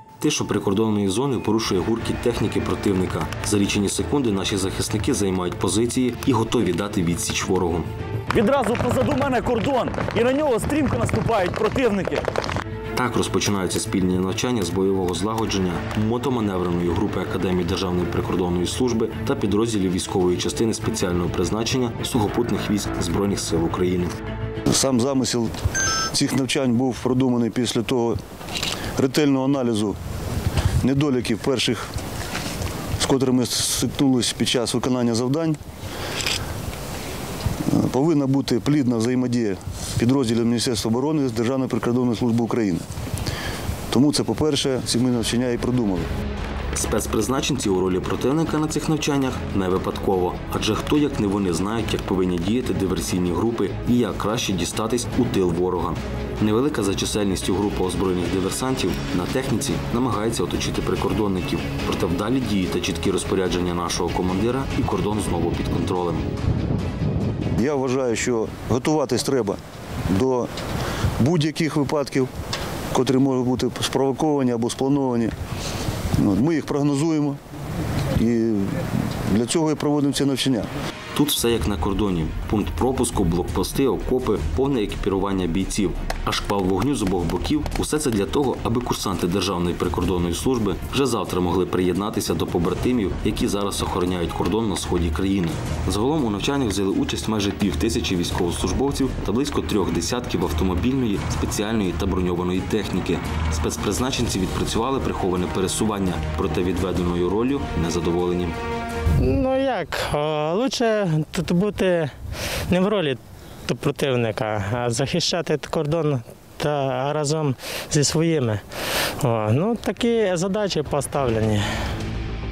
Тишу прикордонної зони порушує гуркіт техніки противника. За лічені секунди наші захисники займають позиції і готові дати відсіч ворогу. Відразу позаду мене кордон, і на нього стрімко наступають противники. Так розпочинаються спільні навчання з бойового злагодження мотоманевреної групи Академії Державної прикордонної служби та підрозділів військової частини спеціального призначення сухопутних військ Збройних сил України. Сам замисел цих навчань був продуманий після того ретельного аналізу недоліків перших, з котрими стикнулися під час виконання завдань. Повинна бути плідна взаємодія підрозділів Міністерства оборони з Державної прикордонної служби України. Тому це, по-перше, ці ми навчання і продумали. Спецпризначенці у ролі противника на цих навчаннях не випадково, адже хто як не вони знають, як повинні діяти диверсійні групи і як краще дістатись у тил ворога. Невелика за чисельністю група озброєних диверсантів на техніці намагається оточити прикордонників. Проте вдалі дії та чіткі розпорядження нашого командира і кордон знову під контролем. Я вважаю, що готуватись треба до будь-яких випадків, котрі можуть бути спровоковані або сплановані. Ми їх прогнозуємо і для цього і проводимо ці навчання. Тут все як на кордоні: пункт пропуску, блокпости, окопи, повне екіпірування бійців. А шквал вогню з обох боків усе це для того, аби курсанти Державної прикордонної служби вже завтра могли приєднатися до побратимів, які зараз охороняють кордон на сході країни. Загалом у навчаннях взяли участь майже пів тисячі військовослужбовців та близько трьох десятків автомобільної, спеціальної та броньованої техніки. Спецпризначенці відпрацювали приховане пересування, проте відведеною ролью незадоволені. Ну як, лучше тут бути не в ролі противника, а захищати кордон та разом зі своїми. О, ну, такі задачі поставлені.